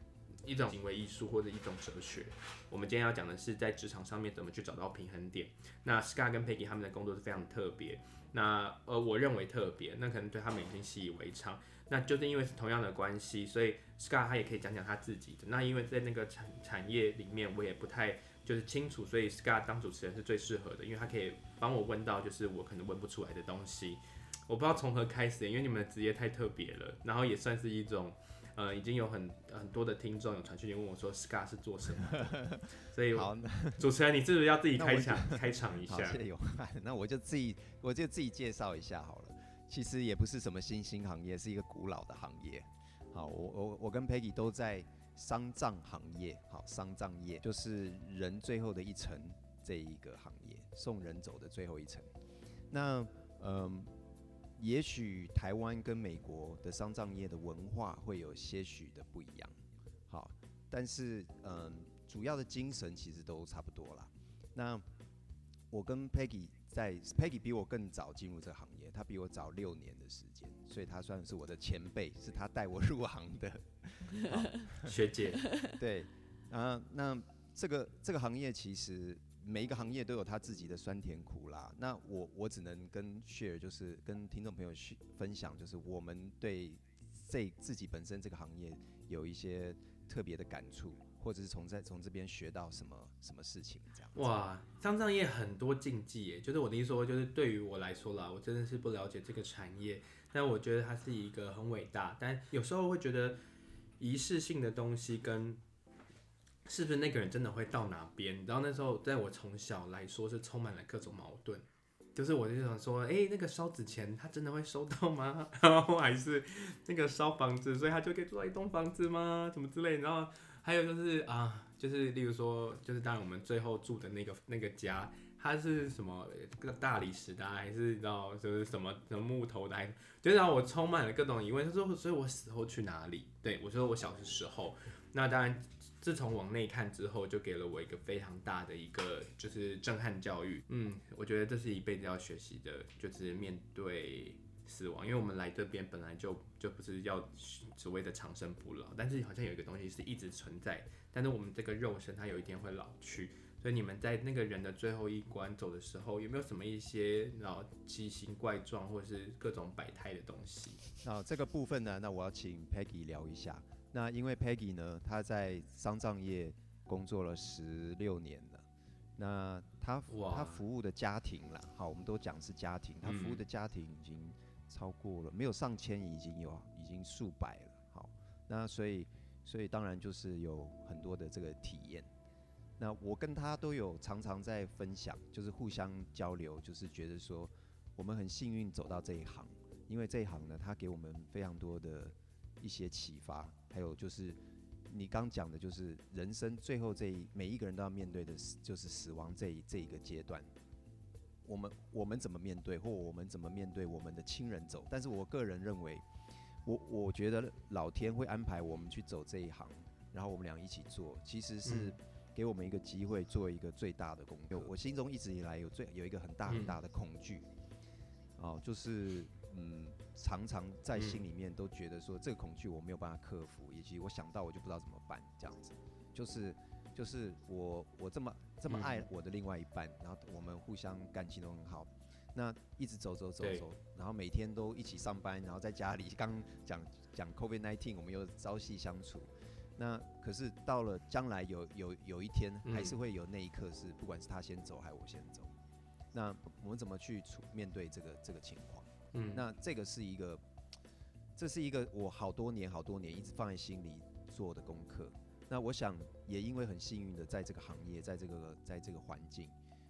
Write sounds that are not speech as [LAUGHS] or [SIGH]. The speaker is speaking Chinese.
一种行为艺术或者一种哲学。我们今天要讲的是在职场上面怎么去找到平衡点。那 Scott 跟 Peggy 他们的工作是非常特别，那呃我认为特别，那可能对他们已经习以为常。那就是因为是同样的关系，所以 Scott 他也可以讲讲他自己的。那因为在那个产产业里面，我也不太就是清楚，所以 Scott 当主持人是最适合的，因为他可以帮我问到就是我可能问不出来的东西。我不知道从何开始，因为你们的职业太特别了，然后也算是一种，呃，已经有很很多的听众有传讯问我说 Scott 是做什么的，[LAUGHS] 所以好，主持人你是不是要自己开场开场一下？谢谢有，那我就自己我就自己介绍一下好了。其实也不是什么新兴行业，是一个古老的行业。好，我我我跟 Peggy 都在丧葬行业。好，丧葬业就是人最后的一层这一个行业，送人走的最后一层。那嗯，也许台湾跟美国的丧葬业的文化会有些许的不一样。好，但是嗯，主要的精神其实都差不多啦。那我跟 Peggy 在 Peggy 比我更早进入这个行业。他比我早六年的时间，所以他算是我的前辈，是他带我入行的 [LAUGHS] 学姐。对，啊，那这个这个行业其实每一个行业都有他自己的酸甜苦辣。那我我只能跟 share 就是跟听众朋友分享，就是我们对这自己本身这个行业有一些特别的感触。或者是从在从这边学到什么什么事情这样？哇，丧葬业很多禁忌耶，就是我的意思说，就是对于我来说啦，我真的是不了解这个产业，但我觉得它是一个很伟大，但有时候会觉得仪式性的东西跟是不是那个人真的会到哪边？然后那时候在我从小来说是充满了各种矛盾，就是我就想说，哎、那个烧纸钱他真的会收到吗？[LAUGHS] 然后还是那个烧房子，所以他就可以住到一栋房子吗？什么之类，然后。还有就是啊，就是例如说，就是当然我们最后住的那个那个家，它是什么大理石的，还是你知道就是什么什么木头的，还是就让我充满了各种疑问。他说，所以我死后去哪里？对，我说我小的时候，那当然自从往内看之后，就给了我一个非常大的一个就是震撼教育。嗯，我觉得这是一辈子要学习的，就是面对死亡，因为我们来这边本来就就不是要所谓的长生不老，但是好像有一个东西是一直存在，但是我们这个肉身它有一天会老去，所以你们在那个人的最后一关走的时候，有没有什么一些然后奇形怪状或者是各种百态的东西？那这个部分呢，那我要请 Peggy 聊一下。那因为 Peggy 呢，她在丧葬业工作了十六年了。那他他服务的家庭啦，好，我们都讲是家庭，他服务的家庭已经超过了，没有上千，已经有已经数百了。好，那所以所以当然就是有很多的这个体验。那我跟他都有常常在分享，就是互相交流，就是觉得说我们很幸运走到这一行，因为这一行呢，他给我们非常多的一些启发，还有就是。你刚讲的就是人生最后这一每一个人都要面对的，就是死亡这一这一个阶段。我们我们怎么面对，或我们怎么面对我们的亲人走？但是我个人认为，我我觉得老天会安排我们去走这一行，然后我们俩一起做，其实是给我们一个机会，做一个最大的工作。我心中一直以来有最有一个很大很大的恐惧，哦，就是嗯。常常在心里面都觉得说，这个恐惧我没有办法克服，以及我想到我就不知道怎么办，这样子，就是就是我我这么这么爱我的另外一半，然后我们互相感情都很好，那一直走走走走，然后每天都一起上班，然后在家里刚讲讲 COVID-19，我们又朝夕相处，那可是到了将来有有有一天，还是会有那一刻是不管是他先走还是我先走，那我们怎么去处面对这个这个情况？嗯，那这个是一个，这是一个我好多年好多年一直放在心里做的功课。那我想也因为很幸运的在这个行业，在这个在这个环境，